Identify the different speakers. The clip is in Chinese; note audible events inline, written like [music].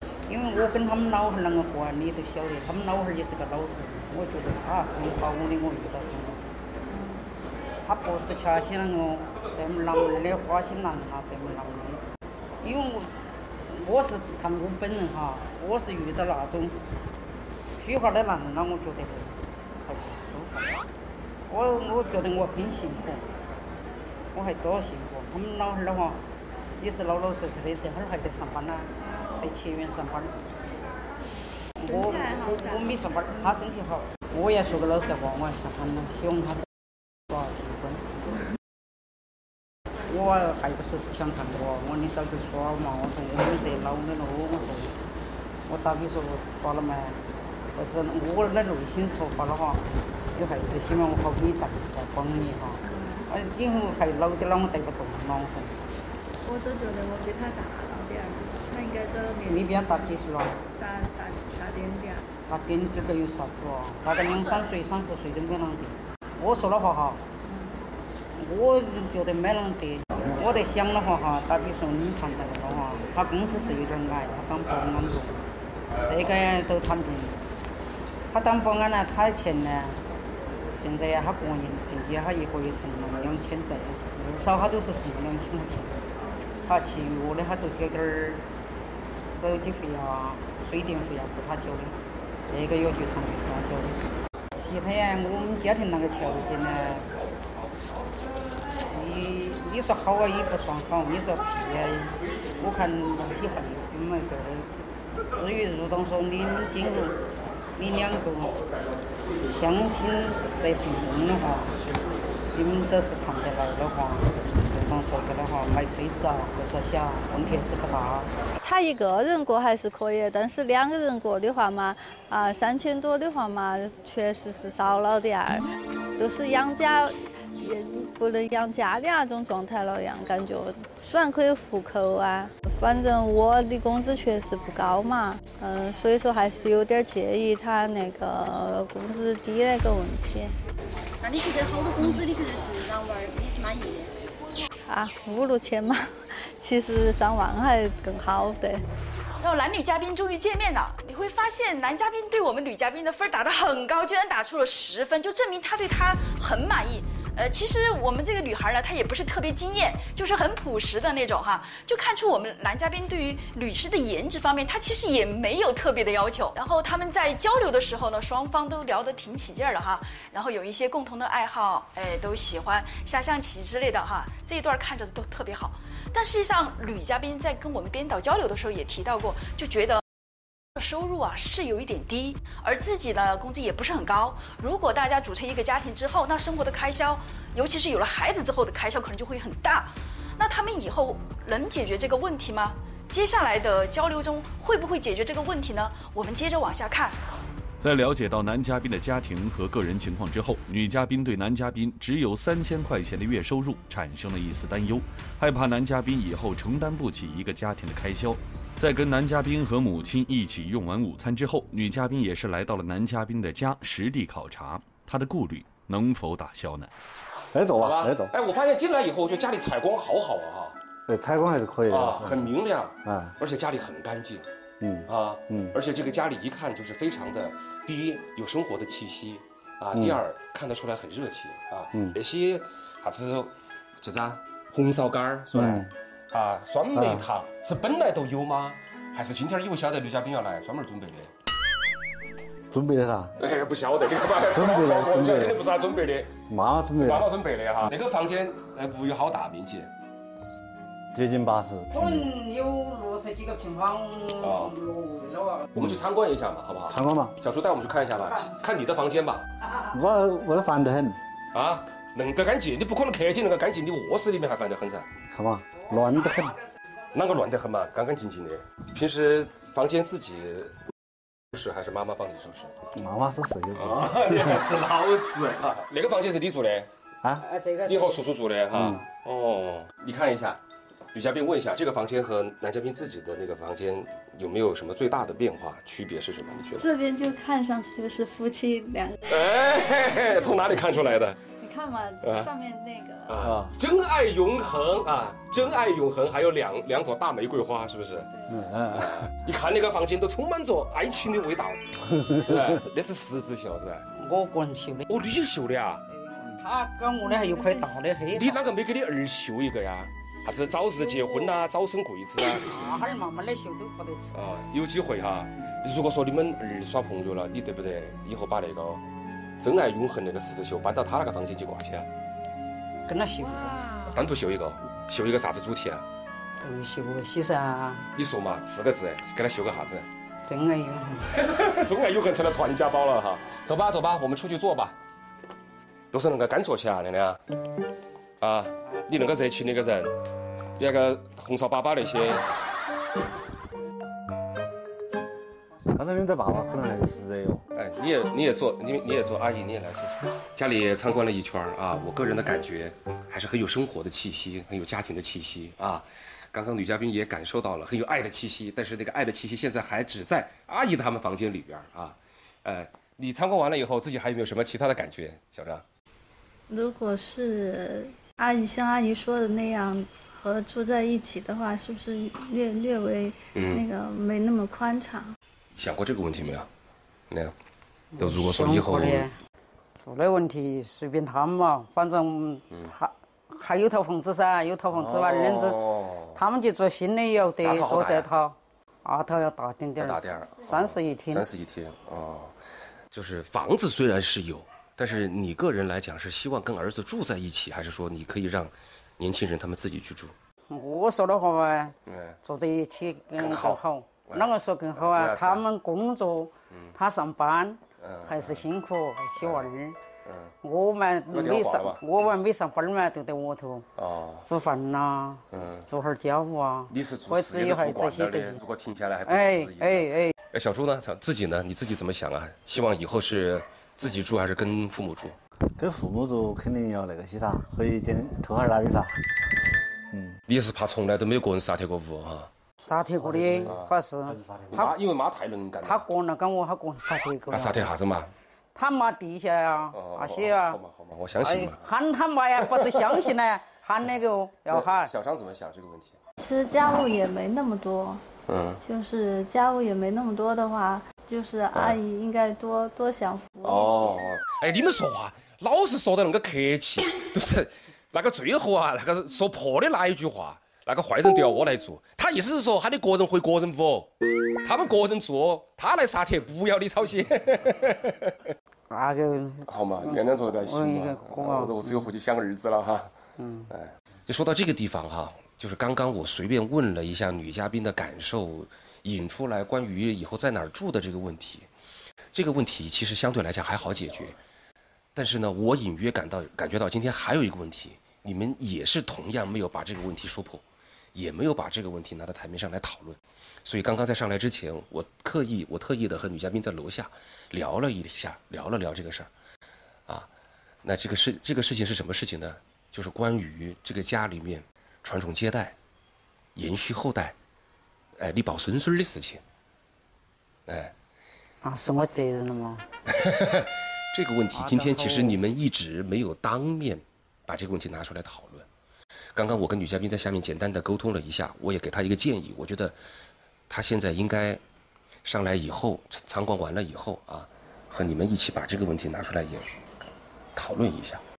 Speaker 1: 因为我跟他们老汉儿啷个过啊，你都晓得，他们老汉儿也是个老实人。我觉得他很好的，我遇到他。他不是恰些那个这么狼的花心男哈，这么狼的。因为我我是看我本人哈，我是遇到那种虚华的男人，了我觉得还不舒服。我我觉得我很幸福，我还多幸福。他们老汉儿的话也是老老实实的，这会儿还在上班呢，在前院上班。我我我没上班，他身体好。我也说个老实话，我还是很希望他。我还不是想谈我，我你早就说嘛，我说我们这老的了，我说我到底说发了没？或者我的内心出发的话，有孩子希望我好给你带噻，帮你哈。哎，以后还老的了，我带不动了，我说。
Speaker 2: 我都觉得我比他大了点儿，他应该遭，
Speaker 1: 你比他大几岁了？
Speaker 2: 大大大点点。
Speaker 1: 大点点都有啥子哦？大概两三岁、三四岁都没啷得。我说的话哈，我觉得没啷个得。我在想的话哈，打比说你看到的话，他工资是有点矮，他当保安做，这个都谈定。他当保安呢，他的钱呢，现在呀他个人成绩他一个月挣两千在，至少他都是挣两千块钱。他，其余的他都交点儿手机费啊、水电费啊是他交的，这个药具团费是他交的。其他呀，我们家庭那个条件呢，你说好啊也不算好，你说屁呀，我看那些还有比没个。至于如同说你们今日你两个相亲在成功的话，你们只是谈得来的话，如同说的话，买车子啊或者小问题是不大。
Speaker 2: 他一个人过还是可以，但是两个人过的话嘛，啊，三千多的话嘛，确实是少了点儿，都是养家，也不能养家的那种状态了样，感觉虽然可以糊口啊，反正我的工资确实不高嘛，嗯，所以说还是有点介意他那个工资低那个问题。
Speaker 3: 那你觉得好多工资你觉得是让娃儿你是满意的？
Speaker 2: 啊，五六千嘛，[laughs] 其实上万还更好，对。
Speaker 4: 然后男女嘉宾终于见面了，你会发现男嘉宾对我们女嘉宾的分儿打得很高，居然打出了十分，就证明他对她很满意。呃，其实我们这个女孩呢，她也不是特别惊艳，就是很朴实的那种哈，就看出我们男嘉宾对于女士的颜值方面，他其实也没有特别的要求。然后他们在交流的时候呢，双方都聊得挺起劲儿的哈，然后有一些共同的爱好，哎，都喜欢下象棋之类的哈，这一段看着都特别好。但实际上，女嘉宾在跟我们编导交流的时候也提到过，就觉得。收入啊是有一点低，而自己的工资也不是很高。如果大家组成一个家庭之后，那生活的开销，尤其是有了孩子之后的开销，可能就会很大。那他们以后能解决这个问题吗？接下来的交流中会不会解决这个问题呢？我们接着往下看。
Speaker 5: 在了解到男嘉宾的家庭和个人情况之后，女嘉宾对男嘉宾只有三千块钱的月收入产生了一丝担忧，害怕男嘉宾以后承担不起一个家庭的开销。在跟男嘉宾和母亲一起用完午餐之后，女嘉宾也是来到了男嘉宾的家实地考察，她的顾虑能否打消呢？
Speaker 6: 来走
Speaker 7: 吧
Speaker 6: 啊，来走。
Speaker 7: 哎，我发现进来以后，我觉得家里采光好好啊
Speaker 6: 对，采光还是可以的。
Speaker 7: 啊，很明亮，
Speaker 6: 啊，
Speaker 7: 而且家里很干净
Speaker 6: 嗯
Speaker 7: 啊，
Speaker 6: 嗯
Speaker 7: 而且这个家里一看就是非常的，第一有生活的气息啊，第二看得出来很热情啊，
Speaker 6: 嗯
Speaker 7: 那些啥子叫啥红烧干儿是吧？
Speaker 6: 嗯
Speaker 7: 啊，酸梅汤是本来都有吗？还是今天因为晓得女嘉宾要来，专门准备的？
Speaker 6: 准备的啥？
Speaker 7: 哎，不晓得，你看吧，
Speaker 6: 准备的 [laughs]
Speaker 7: 我
Speaker 6: 准备的
Speaker 7: 肯定不是他准备的，
Speaker 6: 妈妈准备
Speaker 7: 的妈妈，准备的哈。那个房间呃屋有好大面积？
Speaker 6: 接近八十
Speaker 1: 我们有六十几个平方啊。
Speaker 7: 我们去参观一下嘛，好不好？
Speaker 6: 参观嘛。
Speaker 7: 小叔带我们去看一下吧，看你的房间吧。
Speaker 6: 我我的烦得很，
Speaker 7: 啊，恁个干净，你不可能客厅恁个干净，你卧室里面还烦得很噻。
Speaker 6: 看嘛，乱得很。
Speaker 7: 啷个乱得很嘛，干干净净的。平时房间自己收拾还是妈妈帮你收拾？
Speaker 6: 妈妈说是有时候
Speaker 7: 啊，[laughs] 你还是老实啊。那个房间是你住的，
Speaker 6: 啊，
Speaker 1: 啊，这个
Speaker 7: 你和叔叔住的哈
Speaker 6: 嗯。
Speaker 7: 哦，你看一下，女嘉宾问一下，这个房间和男嘉宾自己的那个房间有没有什么最大的变化？区别是什么？你觉得？
Speaker 2: 这边就看上去就是夫妻两个，
Speaker 7: 哎，嘿嘿从哪里看出来的？
Speaker 2: 你看嘛，
Speaker 7: 啊
Speaker 2: 上面那个。
Speaker 7: 啊
Speaker 6: 啊，
Speaker 7: 真爱永恒啊，真爱永恒，还有两两朵大玫瑰花，是不是？
Speaker 6: 嗯嗯，[laughs]
Speaker 7: 你看那个房间都充满着爱情的味道，[laughs] 哎那是十字绣是吧？
Speaker 1: 我个人绣的，
Speaker 7: 哦，你绣的啊？
Speaker 1: 他跟我的还有块大的黑
Speaker 7: 你啷个没给你儿绣一个呀？啥子早日结婚呐、早生贵子啊那
Speaker 1: 哈儿慢慢的绣都不得吃。
Speaker 7: 啊，有机会哈。如果说你们儿耍朋友了，你得不得以后把那个真爱永恒那个十字绣搬到他那个房间去挂起啊？
Speaker 1: 跟他绣的，
Speaker 7: 单独绣一个，绣一个啥子主题啊？
Speaker 1: 都绣些噻，
Speaker 7: 你说嘛，四个字，给他绣个啥子？
Speaker 1: 真爱永恒。
Speaker 7: 真爱永恒成了传家宝了哈。走吧，走吧，我们出去坐吧。都是恁个干坐起啊，亮亮。啊，你恁个热情那个人，你那个红烧粑粑那些，
Speaker 6: 刚才你们的爸爸可能还是热哟。
Speaker 7: 哎，你也你也坐，你你也坐，阿姨你也来坐。家里参观了一圈啊，我个人的感觉还是很有生活的气息，很有家庭的气息啊。刚刚女嘉宾也感受到了很有爱的气息，但是那个爱的气息现在还只在阿姨他们房间里边啊。呃，你参观完了以后，自己还有没有什么其他的感觉？小张，
Speaker 2: 如果是阿姨像阿姨说的那样和住在一起的话，是不是略略微那个没那么宽敞？
Speaker 7: 想过这个问题没有？那样，都如果说以后，
Speaker 1: 住的问题随便他们嘛，反正他还有套房子噻，有套房子嘛，人子他们就做新的要得多这套，那套要大点点
Speaker 7: 大点儿，
Speaker 1: 三室一厅，
Speaker 7: 三室一厅哦。就是房子虽然是有，但是你个人来讲是希望跟儿子住在一起，还是说你可以让年轻人他们自己去住？
Speaker 1: 我说的话嘛，住在一起更好。啷个说更好啊？他们工作，他上班，还是辛苦小娃儿。我们没上，我们没上班嘛，就在屋头哦煮饭呐，做会儿家务啊。
Speaker 7: 你是做事业做惯了的，如果停下来还不。
Speaker 1: 哎哎哎。
Speaker 7: 小朱呢？自己呢？你自己怎么想啊？希望以后是自己住还是跟父母住？
Speaker 6: 跟父母住肯定要那个些噻，回去偷哈儿懒儿噻。
Speaker 7: 嗯，你是怕从来都没有个人杀铁过屋哈？
Speaker 1: 杀铁锅的，还是
Speaker 7: 他因为妈太能干。
Speaker 1: 他个人跟我，他个人杀铁锅。
Speaker 7: 那杀铁啥子嘛？
Speaker 1: 他妈地下呀，那些啊。
Speaker 7: 好嘛好嘛，我相信嘛。
Speaker 1: 喊他妈呀，不是相信呢，[laughs] 喊那个要喊。
Speaker 7: 小张怎么想这个问题？
Speaker 2: 其实家务也没那么多。嗯，就是家务也没那么多的话，就是阿姨应该多多享福哦，
Speaker 7: 哎，你们说话老是说的那个客气，都是那个最后啊，那个说破的那一句话，那个坏人都要我来做。他意思是说，喊你个人回个人屋，他们个人住，他来杀铁，不要你操心。
Speaker 1: 那就
Speaker 7: 好嘛，天天坐在一起嘛，我我只有回去想儿子了哈。嗯，哎，就说到这个地方哈。就是刚刚我随便问了一下女嘉宾的感受，引出来关于以后在哪儿住的这个问题，这个问题其实相对来讲还好解决，但是呢，我隐约感到感觉到今天还有一个问题，你们也是同样没有把这个问题说破，也没有把这个问题拿到台面上来讨论，所以刚刚在上来之前，我刻意我特意的和女嘉宾在楼下聊了一下，聊了聊这个事儿，啊，那这个事这个事情是什么事情呢？就是关于这个家里面。传宗接代、延续后代，哎，你抱孙孙的事情，哎，
Speaker 1: 啊，是我责任了吗？[laughs]
Speaker 7: 这个问题今天其实你们一直没有当面把这个问题拿出来讨论。刚刚我跟女嘉宾在下面简单的沟通了一下，我也给她一个建议，我觉得她现在应该上来以后参观完了以后啊，和你们一起把这个问题拿出来也讨论一下。